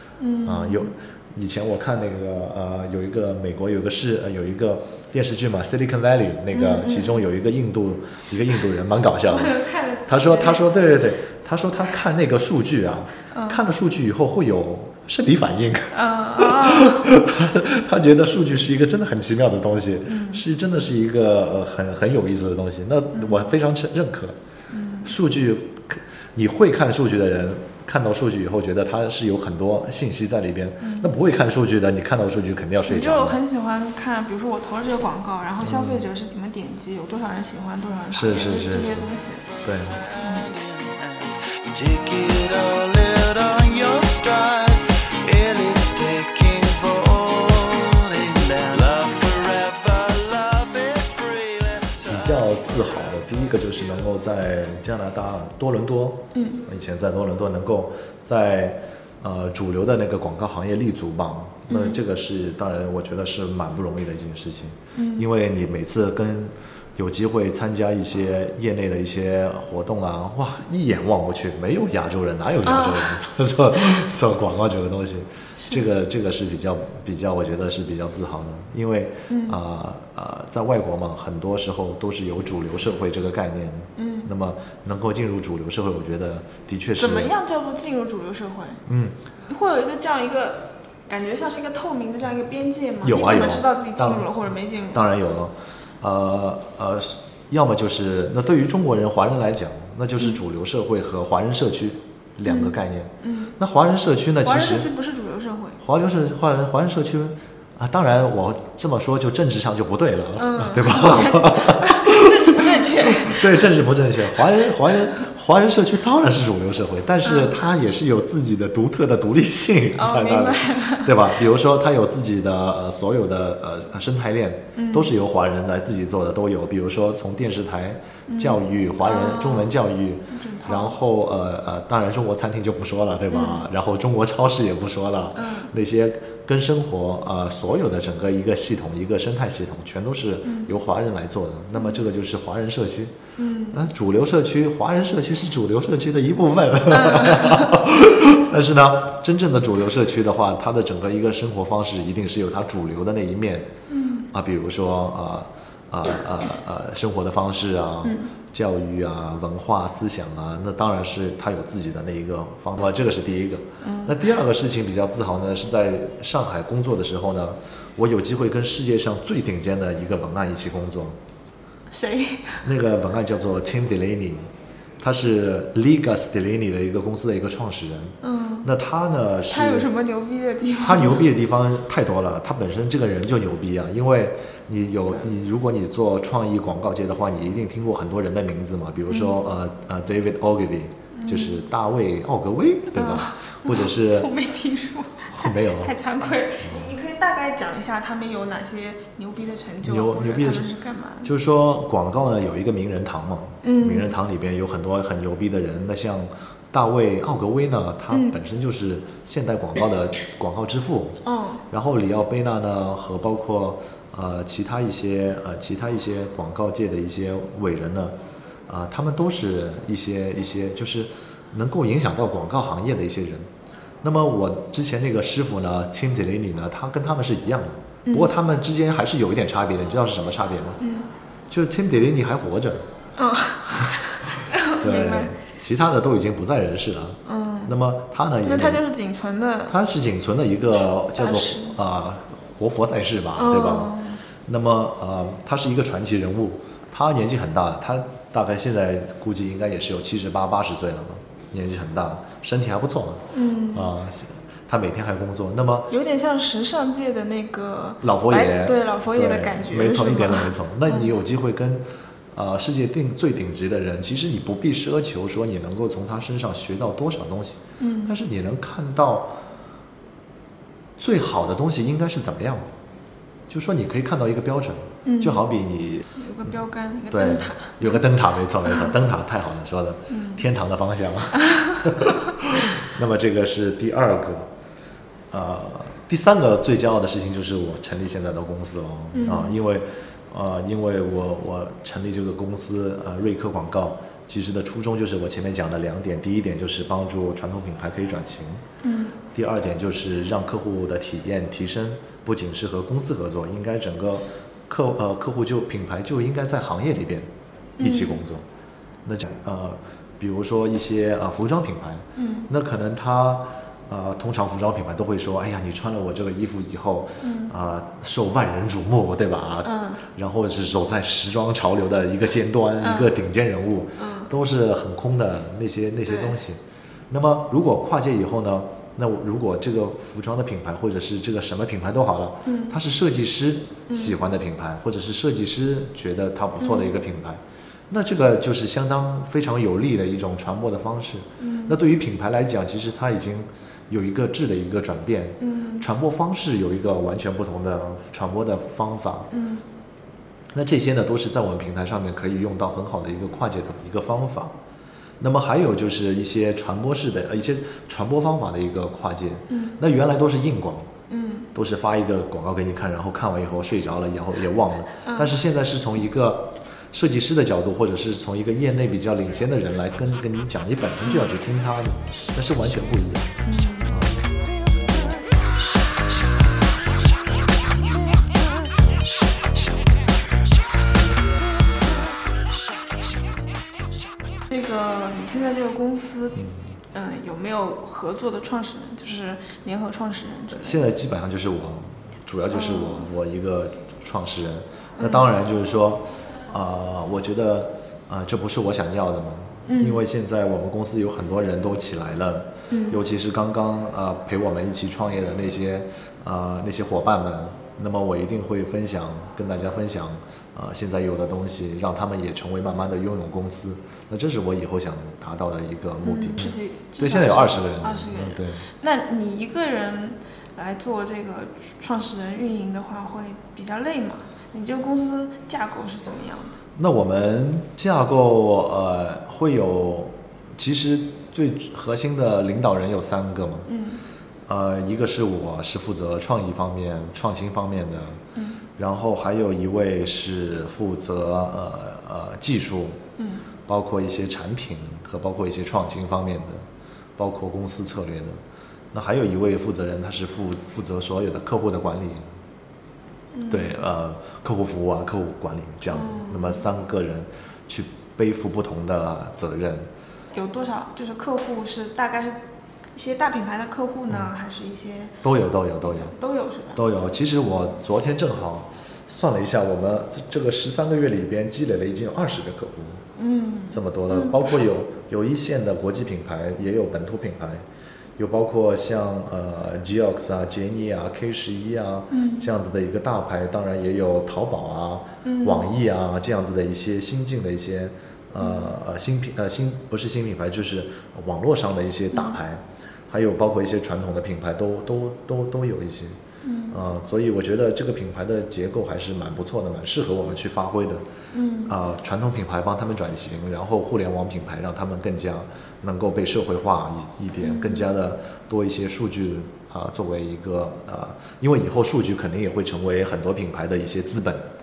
嗯，啊、有以前我看那个呃，有一个美国有个是、呃、有一个电视剧嘛，《Silicon Valley》那个，其中有一个印度一个印度人蛮搞笑的， 看了嗯他说：“他说对对对，他说他看那个数据啊，嗯看了数据以后会有生理反应。 啊啊，他他觉得数据是一个真的很奇妙的东西，嗯是真的是一个呃很很有意思的东西。那我非常承认可。嗯数据，你会看数据的人看到数据以后，觉得它是有很多信息在里边。那不会看数据的，你看到数据肯定要嗯睡你知道着我的。很喜欢看，比如说我投了这个广告，然后消费者是怎么点击，有多少人喜欢，多少人讨厌嗯是是是这些是东西。对， Take it all out on your stride. It is taking for holding that love forever. Love is free. Let's 比较自豪的第一个就是能够在加拿大多伦多，嗯，以前在多伦多能够在呃主流的那个广告行业立足吧。那这个是当然，我觉得是蛮不容易的一件事情，嗯，因为你每次跟有机会参加一些业内的一些活动啊，哇，一眼望过去没有亚洲人，哪有亚洲人、 做做做广告这个东西？这个这个是比较比较，我觉得是比较自豪的，因为嗯啊啊、呃在外国嘛，很多时候都是有主流社会这个概念，嗯，那么能够进入主流社会，我觉得的确是怎么样叫做进入主流社会？嗯，会有一个这样一个感觉，像是一个透明的这样一个边界吗？有啊你怎么有啊知道自己进入当了然或者没进入？当然有了，呃呃，要么就是那对于中国人华人来讲，那就是嗯主流社会和华人社区两个概念。嗯，那华人社区呢，华其人实社区不是主流社会， 华流社华人华人社区啊，当然我这么说就政治上就不对了，啊嗯 对吧？政治不正确。对，政治不正确。华人华人华人社区当然是主流社会，但是它也是有自己的独特的独立性嗯哦在那明里，白对吧？比如说，它有自己的呃所有的呃生态链，都是由华人来自己做的，都有。比如说从电视台、教育、华人、中文教育，然后呃呃，当然中国餐厅就不说了，对吧？然后中国超市也不说了，那些跟生活呃所有的整个一个系统、一个生态系统，全都是由华人来做的。那么这个就是华人社区，嗯，那主流社区，华人社区是主流社区的一部分。 但是呢，真正的主流社区的话，它的整个一个生活方式一定是有它主流的那一面。嗯啊，比如说啊啊啊啊，生活的方式啊，教育啊，文化思想啊，那当然是它有自己的那一个方法，这个是第一个。那第二个事情比较自豪呢，是在上海工作的时候呢，我有机会跟世界上最顶尖的一个文案一起工作。谁？那个文案叫做 Tim Delaney，他是 Ligas Delaney 的一个公司的一个创始人。嗯，那他呢是他有什么牛逼的地方？他牛逼的地方太多了，他本身这个人就牛逼啊！因为你有你，如果你做创意广告界的话，你一定听过很多人的名字嘛，比如嗯说、呃呃 David Ogilvy，、就是大卫奥格威，啊对吧？或者是 我没听说，没有太惭愧了。你可以大概讲一下他们有哪些牛逼的成就，牛或者牛逼的他们成是干嘛的？就是说广告呢有一个名人堂嘛，嗯名人堂里边有很多很牛逼的人，那像大卫奥格威呢，他本身就是现代广告的广告之父，嗯，然后里奥贝纳呢和包括呃其他一些呃其他一些广告界的一些伟人呢，啊、他们都是一些一些就是能够影响到广告行业的一些人。那么我之前那个师傅呢，Tim Delaney 呢，他跟他们是一样的，嗯不过他们之间还是有一点差别的，你知道是什么差别吗？嗯，就是 Tim Delaney 还活着。 哦， 对明白，其他的都已经不在人世了。嗯，那么他呢？也那他能就是仅存的它是仅存的一个叫做大师啊、活佛在世吧，哦对吧？那么呃，他是一个传奇人物，他年纪很大了，他大概现在估计应该也是有七十八、八十岁了吧，年纪很大了，身体还不错。嗯啊、他每天还工作，那么。有点像时尚界的那个老佛爷白，对老佛爷的感觉，对没错，是一吗点都 没错。那你有机会跟呃世界顶最顶级的人，其实你不必奢求说你能够从他身上学到多少东西，嗯，但是你能看到最好的东西应该是怎么样子，就说你可以看到一个标准，嗯，就好比你有个标杆，一个对灯塔。，有个灯塔，没错没错，灯塔太好了，说的，天堂的 方向。那么这个是第二个，呃，第三个最骄傲的事情就是我成立现在的公司了、嗯啊，因为呃，因为我我成立这个公司呃瑞科广告，其实的初衷就是我前面讲的两点，第一点就是帮助传统品牌可以转型，嗯，第二点就是让客户的体验提升，不仅是和公司合作，应该整个客呃客户就品牌就应该在行业里边一起工作。那讲呃，比如说一些呃服装品牌，嗯，那可能它呃通常服装品牌都会说，哎呀，你穿了我这个衣服以后，嗯，啊、受万人瞩目，对吧？嗯，然后是走在时装潮流的一个尖端，一个顶尖人物，嗯，都是很空的那些那些对东西。那么如果跨界以后呢？那我如果这个服装的品牌或者是这个什么品牌都好了，嗯，它是设计师喜欢的品牌，或者是设计师觉得它不错的一个品牌，那这个就是相当非常有利的一种传播的方式。嗯，那对于品牌来讲，其实它已经有一个质的一个转变，嗯，传播方式有一个完全不同的传播的方法，嗯，那这些呢都是在我们平台上面可以用到很好的一个跨界的一个方法。那么还有就是一些传播式的呃一些传播方法的一个跨界，嗯，那原来都是硬广，嗯，都是发一个广告给你看，然后看完以后睡着了，然后也忘了。但是现在是从一个设计师的角度，或者是从一个业内比较领先的人来跟跟你讲，你本身就要去听他的，那是完全不一样。这个你现在这个公司，嗯、有没有合作的创始人，就是联合创始人之类的？现在基本上就是我，主要就是我、嗯我一个创始人。那当然就是说，啊、我觉得啊、这不是我想要的嘛。嗯因为现在我们公司有很多人都起来了，嗯尤其是刚刚啊、陪我们一起创业的那些啊、那些伙伴们，那么我一定会分享跟大家分享啊、现在有的东西，让他们也成为慢慢的拥有公司。那这是我以后想达到的一个目的。自己对，现在有二十个人，嗯二十个人、嗯、对。那你一个人来做这个创始人运营的话，会比较累吗？你这个公司架构是怎么样的？那我们架构呃会有，其实最核心的领导人有三个嘛，嗯呃，一个是我是负责创意方面、创新方面的，嗯然后还有一位是负责呃呃技术，嗯包括一些产品和包括一些创新方面的，包括公司策略的。那还有一位负责人，他是负负责所有的客户的管理，嗯对，呃，客户服务啊，客户管理这样子。哦那么三个人去背负不同的责任。有多少？就是客户是大概是一些大品牌的客户嗯呢，还是一些都有，都有，都有，都有是吧？都有。其实我昨天正好算了一下，我们这这个十三个月里边积累了已经有二十个客户，嗯这么多了，包括有有一线的国际品牌，也有本土品牌，有包括像呃 Geox 啊、杰尼啊、K 十一啊、嗯这样子的一个大牌，当然也有淘宝啊、嗯网易啊这样子的一些新进的一些呃呃新品呃新不是新品牌，就是网络上的一些嗯大牌，还有包括一些传统的品牌都都都都有一些。嗯、所以我觉得这个品牌的结构还是蛮不错的，蛮适合我们去发挥的。嗯，啊、传统品牌帮他们转型，然后互联网品牌让他们更加能够被社会化一一点，更加的多一些数据啊、作为一个啊、因为以后数据肯定也会成为很多品牌的一些资本，